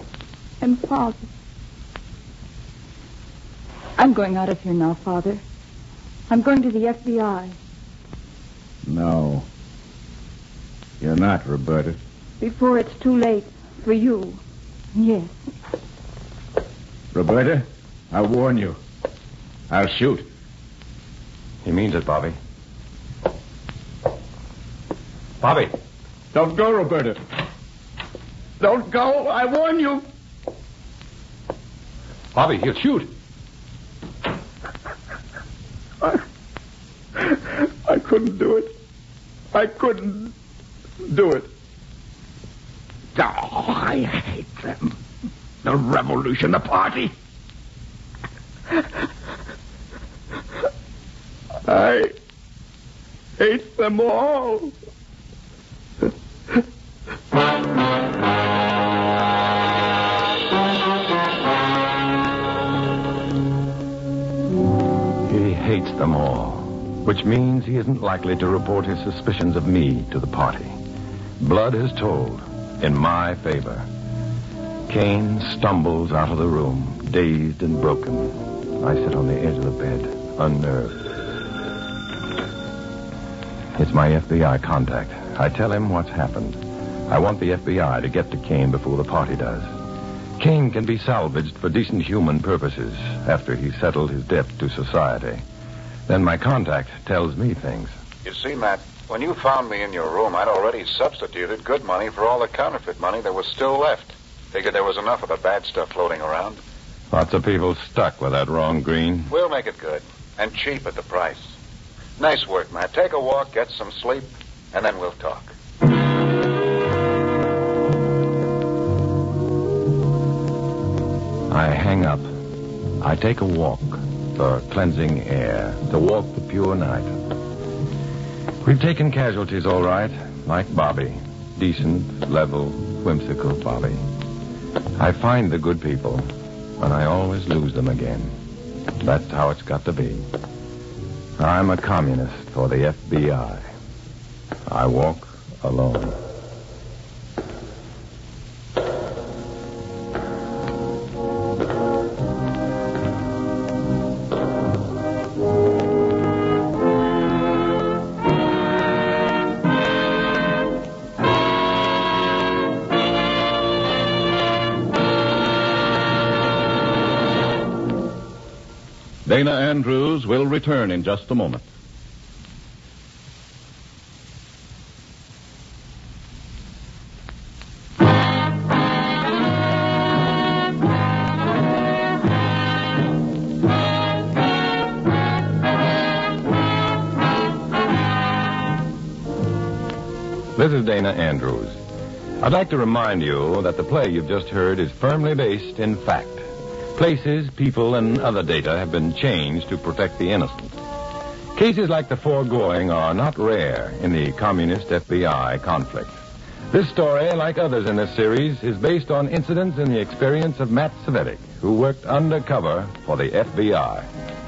And Father. I'm going out of here now, Father. I'm going to the FBI. No. You're not, Roberta. Before it's too late for you. Yes. Roberta, I warn you. I'll shoot. He means it, Bobby. Bobby. Don't go, Roberta. Don't go. I warn you. Bobby, he'll shoot. I I couldn't do it. I couldn't do it. Oh, I hate them. The revolution, the party. I hate them all. He hates them all, which means he isn't likely to report his suspicions of me to the party. Blood has told in my favor. Kane stumbles out of the room, dazed and broken. I sit on the edge of the bed, unnerved. It's my FBI contact. I tell him what's happened. I want the FBI to get to Kane before the party does. Kane can be salvaged for decent human purposes after he's settled his debt to society. Then my contact tells me things. You see, Matt, when you found me in your room, I'd already substituted good money for all the counterfeit money that was still left. Figured there was enough of the bad stuff floating around. Lots of people stuck with that wrong green. We'll make it good. And cheap at the price. Nice work, Matt. Take a walk, get some sleep, and then we'll talk. I hang up. I take a walk for cleansing air, to walk the pure night. We've taken casualties, all right, like Bobby. Decent, level, whimsical Bobby. I find the good people, and I always lose them again. That's how it's got to be. I'm a communist for the FBI. I walk alone. Dana Andrews will return in just a moment. I'd like to remind you that the play you've just heard is firmly based in fact. Places, people, and other data have been changed to protect the innocent. Cases like the foregoing are not rare in the communist FBI conflict. This story, like others in this series, is based on incidents in the experience of Matt Cvetic, who worked undercover for the FBI.